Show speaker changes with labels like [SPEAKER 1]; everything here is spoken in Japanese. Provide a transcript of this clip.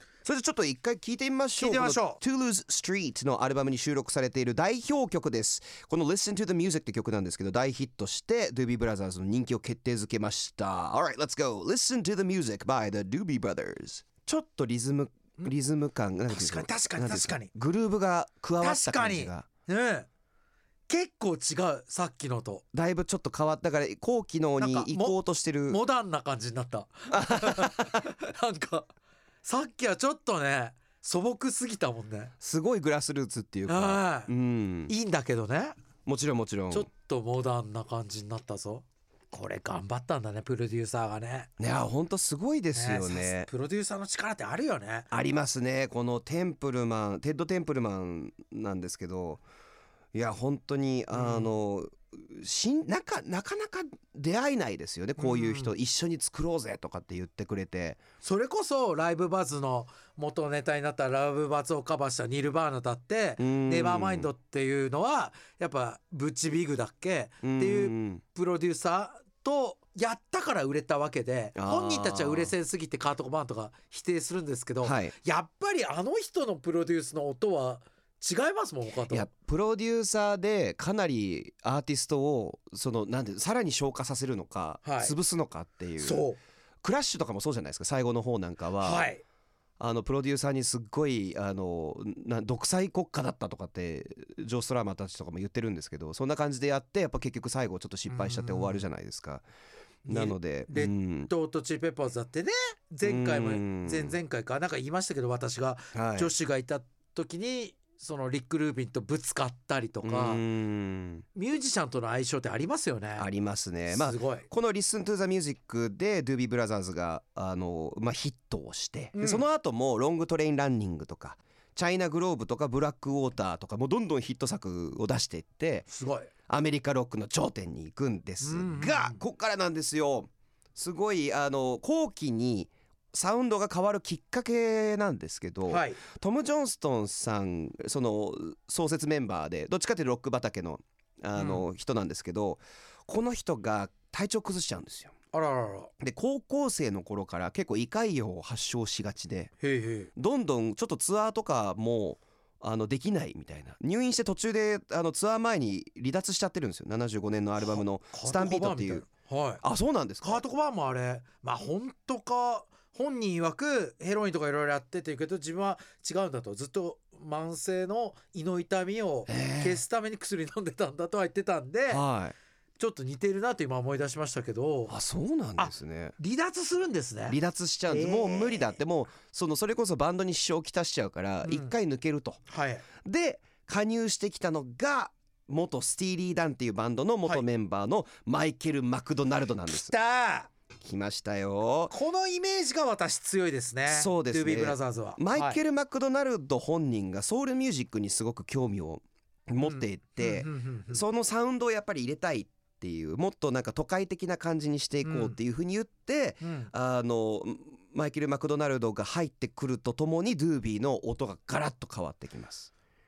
[SPEAKER 1] それでちょっと一回聞いてみましょう
[SPEAKER 2] 聞いてみましょ
[SPEAKER 1] う Toulouse Street のアルバムに収録されている代表曲ですこの Listen to the Music って曲なんですけど大ヒットして Doobie Brothers の人気を決定づけました Alright let's go Listen to the music by the Doobie Brothers ちょっとリズムリズム感なんていうの
[SPEAKER 2] 確かに確か
[SPEAKER 1] なんてい
[SPEAKER 2] に
[SPEAKER 1] うんです
[SPEAKER 2] 確かに
[SPEAKER 1] グルーブが加わった感じが
[SPEAKER 2] ねえ結構違うさっきのと
[SPEAKER 1] だいぶちょっと変わったから後期のに
[SPEAKER 2] なんか
[SPEAKER 1] 行こうとしてる
[SPEAKER 2] モダンな感じになった なんかさっきはちょっとね素朴すぎたもんね
[SPEAKER 1] すごいグラスルーツっていうか
[SPEAKER 2] は
[SPEAKER 1] う
[SPEAKER 2] い
[SPEAKER 1] ん
[SPEAKER 2] いいんだけどね
[SPEAKER 1] もちろんもちろん
[SPEAKER 2] ちょっとモダンな感じになったぞこれ頑張ったんだねプロデューサーがね
[SPEAKER 1] いや本当すごいですよ
[SPEAKER 2] さ
[SPEAKER 1] ね
[SPEAKER 2] すプロデューサーの力ってあるよね
[SPEAKER 1] ありますねこのテンプルマンテッド・テンプルマンなんですけどいや本当にあの、しんなかなかなか出会えないですよねこういう人、一緒に作ろうぜとかって言ってくれて
[SPEAKER 2] それこそライブバズの元ネタになったラブバズをカバーしたニルバーナだって
[SPEAKER 1] う
[SPEAKER 2] 「
[SPEAKER 1] ん
[SPEAKER 2] ネバーマインド」っていうのはやっぱブッチビグだっけ
[SPEAKER 1] って
[SPEAKER 2] いう
[SPEAKER 1] うん
[SPEAKER 2] プロデューサーとやったから売れたわけで
[SPEAKER 1] あー
[SPEAKER 2] 本人たちは売れ線すぎてカートコバーンとか否定するんですけど、
[SPEAKER 1] はい
[SPEAKER 2] やっぱりあの人のプロデュースの音は違いますもん他
[SPEAKER 1] い
[SPEAKER 2] と。
[SPEAKER 1] やプロデューサーでかなりアーティストをそのなんてさらに消化させるのか、
[SPEAKER 2] はい
[SPEAKER 1] 潰すのかっていう
[SPEAKER 2] そう
[SPEAKER 1] クラッシュとかもそうじゃないですか最後の方なんかは、
[SPEAKER 2] はい
[SPEAKER 1] あのプロデューサーにすっごいあのな独裁国家だったとかってジョー・ストラーマーたちとかも言ってるんですけどそんな感じでやってやっぱ結局最後ちょっと失敗しちゃって終わるじゃないですか。
[SPEAKER 2] うん
[SPEAKER 1] なので、
[SPEAKER 2] で
[SPEAKER 1] うん
[SPEAKER 2] ドートチーペッパーズだってね前回も
[SPEAKER 1] うん
[SPEAKER 2] 前々回かなんか言いましたけど私が
[SPEAKER 1] はい、
[SPEAKER 2] 女子がいた時にそのリック・ルービンとぶつかったりとか
[SPEAKER 1] うん
[SPEAKER 2] ミュージシャンとの相性ってありますよね。
[SPEAKER 1] ありますね。まあ
[SPEAKER 2] すごい。
[SPEAKER 1] この「Listen to the Music」で Doobie Brothers があの、まあ、ヒットをして、
[SPEAKER 2] うん
[SPEAKER 1] でその後も「ロングトレインランニング」とか「チャイナグローブ」とか「ブラックウォーター」とかもうどんどんヒット作を出していって
[SPEAKER 2] すごい。
[SPEAKER 1] アメリカロックの頂点に行くんです
[SPEAKER 2] うんうん
[SPEAKER 1] が、こっからなんですよすごいあの後期にサウンドが変わるきっかけなんですけど、
[SPEAKER 2] はい。
[SPEAKER 1] トム・ジョンストンさんその創設メンバーでどっちかというとロック畑のあの、人なんですけどこの人が体調崩しちゃうんですよ
[SPEAKER 2] あらららら
[SPEAKER 1] で高校生の頃から結構胃潰瘍を発症しがちで
[SPEAKER 2] へいへい
[SPEAKER 1] どんどんちょっとツアーとかもあのできないみたいな入院して途中であのツアー前に離脱しちゃってるんですよ75年のアルバムの「スタンビート」っていう
[SPEAKER 2] はい
[SPEAKER 1] あそうなんです
[SPEAKER 2] カー
[SPEAKER 1] か
[SPEAKER 2] ト・コバーンもあれまあ本当か本人曰くヘロインとかいろいろやってって言うけど自分は違うんだとずっと慢性の胃の痛みを消すために薬飲んでたんだとは言ってたんで
[SPEAKER 1] はい
[SPEAKER 2] ちょっと似てるなと今思い出しましたけど
[SPEAKER 1] あそうなんですね
[SPEAKER 2] 離脱するんですね
[SPEAKER 1] 離脱しちゃうんです、
[SPEAKER 2] えー
[SPEAKER 1] もう無理だってもうそのそれこそバンドに支障をきたしちゃうから
[SPEAKER 2] うん
[SPEAKER 1] 一回抜けると、
[SPEAKER 2] はい
[SPEAKER 1] で加入してきたのが元スティーリー・ダンっていうバンドの
[SPEAKER 2] は
[SPEAKER 1] 元
[SPEAKER 2] い
[SPEAKER 1] メンバーのマイケル・マクドナルドなんで
[SPEAKER 2] 来
[SPEAKER 1] す、
[SPEAKER 2] た
[SPEAKER 1] 来ましたよ
[SPEAKER 2] このイメージが私強いですね
[SPEAKER 1] そうですね
[SPEAKER 2] ドゥービーブラザーズは
[SPEAKER 1] マイケ
[SPEAKER 2] ル
[SPEAKER 1] ル・マクドナルド本人がソウルミュージックにすごく興味を持っていて、そのサウンドをやっぱり入れたいっていうもっとなんか都会的な感じにしていこうっていうふうに言って、あのマイケル・マクドナルドが入ってくるとともにドゥービーの音がガラッと変わってきます。